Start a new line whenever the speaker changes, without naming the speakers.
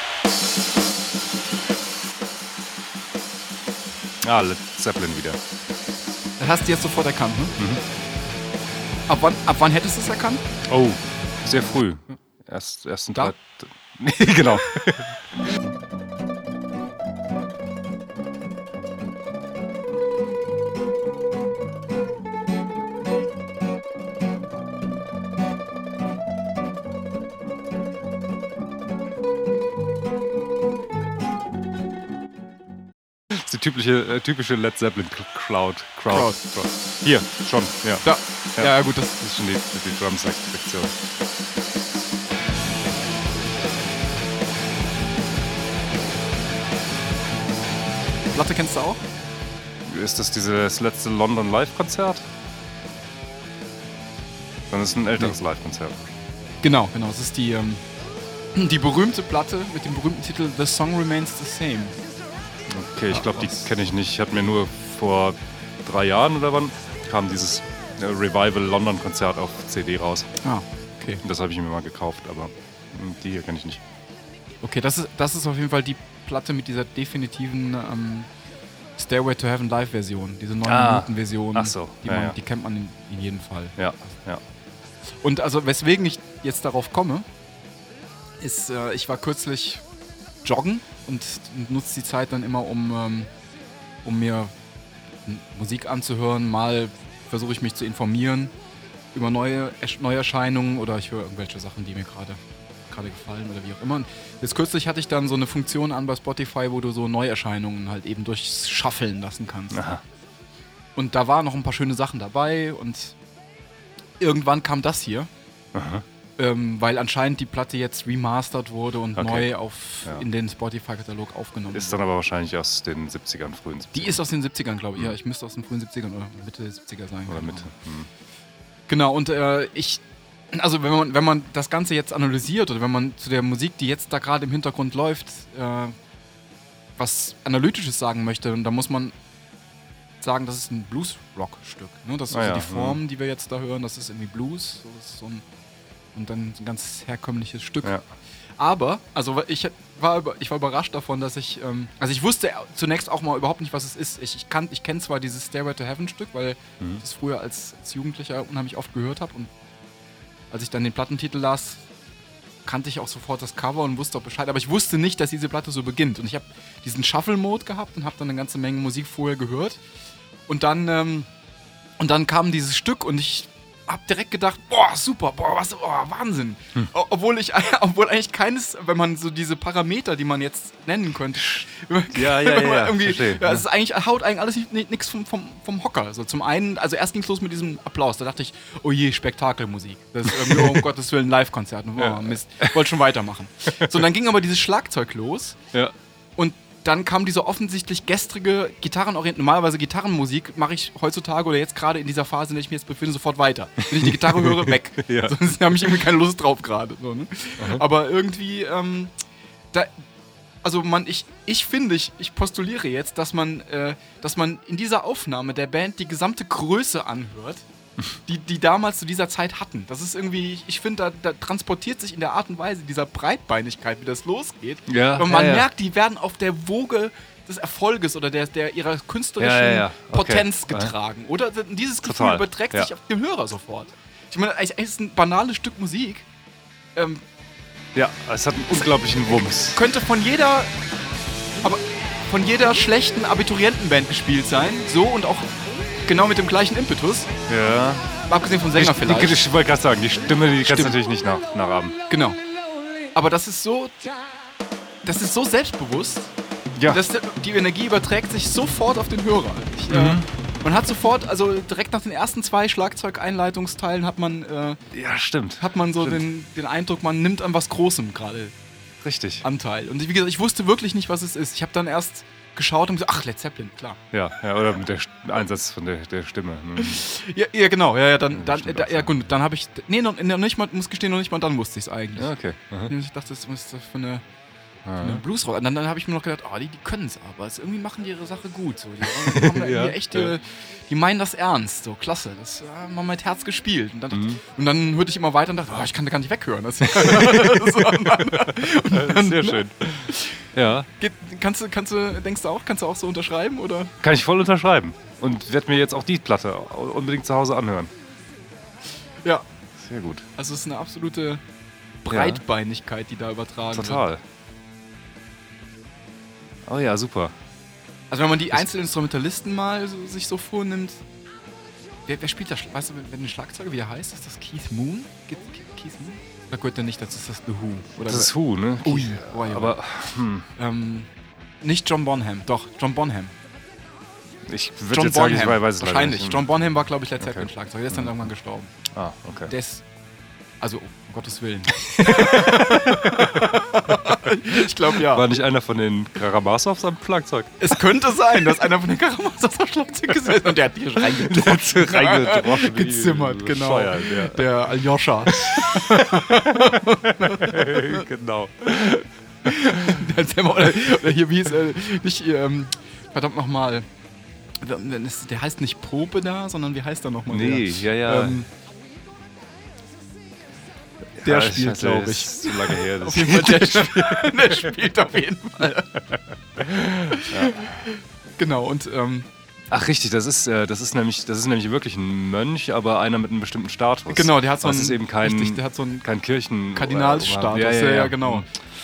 Ah, Led Zeppelin wieder.
Das hast du jetzt sofort erkannt, ne?
Mhm.
Ab, wann, ab wann hättest du es erkannt?
Oh, sehr früh. Erst, erst ein
Da?
paar. Nee, genau. Das ist die typische, äh, typische Led Zeppelin Crowd. Crowd.
Crowd.
Crowd. Hier, schon, ja.
Ja.
Ja.
Ja, gut, das.
Das ist schon die, die Drumsektion.
Platte kennst du auch?
Ist das dieses letzte London Live-Konzert? Dann ist es ein älteres Live-Konzert.
Genau, genau. Es ist die, ähm, die berühmte Platte mit dem berühmten Titel The Song Remains the Same.
Okay, ich glaube, die
was-
kenne Ah, ich nicht. Ich hatte mir nur vor drei Jahren oder wann kam dieses äh, Revival London Konzert auf CD raus.
Ah, okay.
Und Das habe ich mir mal gekauft, aber mh, die hier kenne ich nicht.
Okay, das ist, das ist auf jeden Fall die Platte mit dieser definitiven ähm, Stairway to Heaven Live-Version, diese 9-Minuten-Version.
Ah. Ach so,
Die,
ja,
man-
ja.
die kennt man in, in jedem Fall.
Ja, ja.
Und also weswegen ich jetzt darauf komme, ist, äh, ich war kürzlich joggen und nutze die Zeit dann immer, um, ähm, um mir m- Musik anzuhören. Mal versuche ich mich zu informieren über neue Ersch- Neuerscheinungen oder ich höre irgendwelche Sachen, die mir gerade gerade gefallen oder wie auch immer. Und jetzt kürzlich hatte ich dann so eine Funktion an bei Spotify, wo du so Neuerscheinungen halt eben durchschaffeln lassen kannst.
Aha.
Und da waren noch ein paar schöne Sachen dabei und irgendwann kam das hier. Ähm, weil anscheinend die Platte jetzt remastert wurde und
Okay.
neu auf,
Ja.
in den Spotify-Katalog aufgenommen
Ist
wurde.
dann aber wahrscheinlich aus den 70ern, frühen 70ern.
Die ist aus den 70ern, glaube ich. Ja, ich müsste aus den frühen 70ern oder Mitte der 70er sein.
Oder
keine
mit.
Ahnung.
Hm.
Genau, und äh, ich, also wenn man, wenn man das Ganze jetzt analysiert oder wenn man zu der Musik, die jetzt da gerade im Hintergrund läuft, äh, was Analytisches sagen möchte, und da muss man sagen, das ist ein Blues-Rock-Stück. Ne? Das ist
Ah
also
ja,
die Form, die wir jetzt da hören, das ist irgendwie Blues. So, das ist so ein, und dann ein ganz herkömmliches Stück.
Ja.
Aber, also ich war, über- ich war überrascht davon, dass ich, ähm, also ich wusste zunächst auch mal überhaupt nicht, was es ist. Ich, ich, kan- ich kenne zwar dieses Stairway to Heaven Stück, weil ich das früher als, als Jugendlicher unheimlich oft gehört habe und als ich dann den Plattentitel las, kannte ich auch sofort das Cover und wusste auch Bescheid, aber ich wusste nicht, dass diese Platte so beginnt. Und ich habe diesen Shuffle-Mode gehabt und habe dann eine ganze Menge Musik vorher gehört. Und dann, ähm, und dann kam dieses Stück und ich habe direkt gedacht, boah, super, boah, was, boah, Wahnsinn.
Hm.
O- Obwohl ich, obwohl eigentlich keines, wenn man so diese Parameter, die man jetzt nennen könnte,
Ja, ja,
wenn man
ja,
irgendwie,
verstehe,
ja, es ist eigentlich haut eigentlich alles nicht- nichts vom, vom, vom Hocker. So zum einen, also erst ging's los mit diesem Applaus, da dachte ich, oh je, Spektakelmusik. Das ist irgendwie, oh, um Gottes Willen, Live-Konzert. Oh, Mist, wollte schon weitermachen. So, und dann ging aber dieses Schlagzeug los.
ja.
Und dann kam diese offensichtlich gestrige Gitarrenorientierung. Normalerweise Gitarrenmusik mache ich heutzutage oder jetzt gerade in dieser Phase, in der ich mich jetzt befinde, sofort weiter. Wenn ich die Gitarre höre, weg.
Ja.
Sonst habe ich irgendwie keine Lust drauf gerade. So, ne? Aber irgendwie, ähm, da, also man, ich, ich finde, ich, ich postuliere jetzt, dass man, äh, dass man in dieser Aufnahme der Band die gesamte Größe anhört, die die damals zu dieser Zeit hatten. Das ist irgendwie, ich, ich finde, da, da transportiert sich in der Art und Weise dieser Breitbeinigkeit, wie das losgeht.
Ja,
und man
ja, ja.
merkt, die werden auf der Woge des Erfolges oder der, der ihrer künstlerischen
Ja, ja, ja. Okay.
Potenz
Ja.
getragen. Oder dieses Gefühl
Total.
überträgt
Ja.
sich auf den Hörer sofort. Ich meine, es ist ein banales Stück Musik. Ähm,
ja, es hat einen unglaublichen Wumms.
könnte von jeder, aber von jeder schlechten Abiturientenband gespielt sein. So und auch genau mit dem gleichen Impetus.
Ja.
Abgesehen vom Sänger
Die, die,
vielleicht.
ich wollte gerade sagen, die Stimme, die kannst
Stimmt.
du natürlich nicht nach, nachahmen.
Genau. Aber das ist so, das ist so selbstbewusst.
Ja.
dass der- die Energie überträgt sich sofort auf den Hörer. Ich, äh,
Mhm.
man hat sofort, also direkt nach den ersten zwei Schlagzeugeinleitungsteilen hat man, äh,
ja, stimmt.
hat man so den, den Eindruck, man nimmt an was Großem gerade
Richtig.
Anteil. Und wie gesagt, ich wusste wirklich nicht, was es ist. Ich habe dann erst geschaut und gesagt, ach, Led Zeppelin, klar.
Ja, ja oder mit der St- Einsatz von der, der Stimme. Mhm.
Ja, ja genau, ja, ja, dann,
das
dann,
stimmt
äh,
auch,
ja, gut, dann habe ich,
Mhm.
nee, noch, noch nicht mal, muss gestehen, noch nicht mal dann wusste ich es eigentlich.
Ja, okay. Aha.
Ich dachte, das ist das für eine Ne? Bluesrock. Und dann, dann habe ich mir noch gedacht, oh, die, die können es aber. Also irgendwie machen die ihre Sache gut. So. Die, haben da
Ja,
irgendwie echt, äh, die meinen das ernst. So, klasse. Das äh, haben wir mit Herz gespielt. Und
Mhm.
dann, und dann hörte ich immer weiter und dachte, oh, ich kann da gar nicht weghören. Das, so, und dann,
Sehr schön. Ja,
geht, kannst, du- kannst du, denkst du auch, kannst du auch so unterschreiben? Oder?
kann ich voll unterschreiben. Und werde mir jetzt auch die Platte unbedingt zu Hause anhören.
Ja.
Sehr gut.
Also es ist eine absolute Breitbeinigkeit, die da übertragen wird.
Total. Oh ja, super.
Also wenn man die Einzelinstrumentalisten mal so, sich so vornimmt, wer, wer spielt da, Schla- weißt du, wenn der Schlagzeuger, wie er heißt, ist das Keith Moon? Ge- Ke- Keith Moon? Da gehört er nicht dazu, ist das The Who. Oder
Das ist Who, ne?
Ui, ui, ui.
Aber
ähm, nicht John Bonham, doch, John Bonham.
ich
John
würde jetzt sagen, ich weiß es leider
wahrscheinlich.
nicht.
John Bonham war, glaube ich, letztes
Okay.
Jahr Schlagzeuger, der ist dann irgendwann gestorben.
Ah, okay.
Der ist, also um Gottes Willen. ich glaube ja.
War nicht einer von den Karamasows am Schlagzeug?
Es könnte sein, dass einer von den Karamasos auf Schlagzeug gesessen hat und der hat die reingetroffen.
Reingedroschen, wie
Gezimmert, genau.
bescheuert, ja.
Der Aljoscha,
genau.
der Zimmer, oder, oder hier, wie ist er, nicht, ähm, verdammt nochmal, der heißt nicht Pope da, sondern wie heißt er nochmal?
Nee, ja,
der?
ja.
Ähm, der
Ja,
spielt,
scheiße,
glaube
das
ich.
Ist zu lange her. Das
Auf jeden Fall, der, spielt- der spielt auf jeden Fall. Genau, und ähm,
Ach richtig, das ist, äh, das ist nämlich, das ist nämlich wirklich ein Mönch, aber einer mit einem bestimmten Status.
genau, der hat so
Das
einen,
ist eben kein,
richtig, der hat so einen
kein Kirchen.
Kardinalsstatus,
Ja, ja, ja,
genau.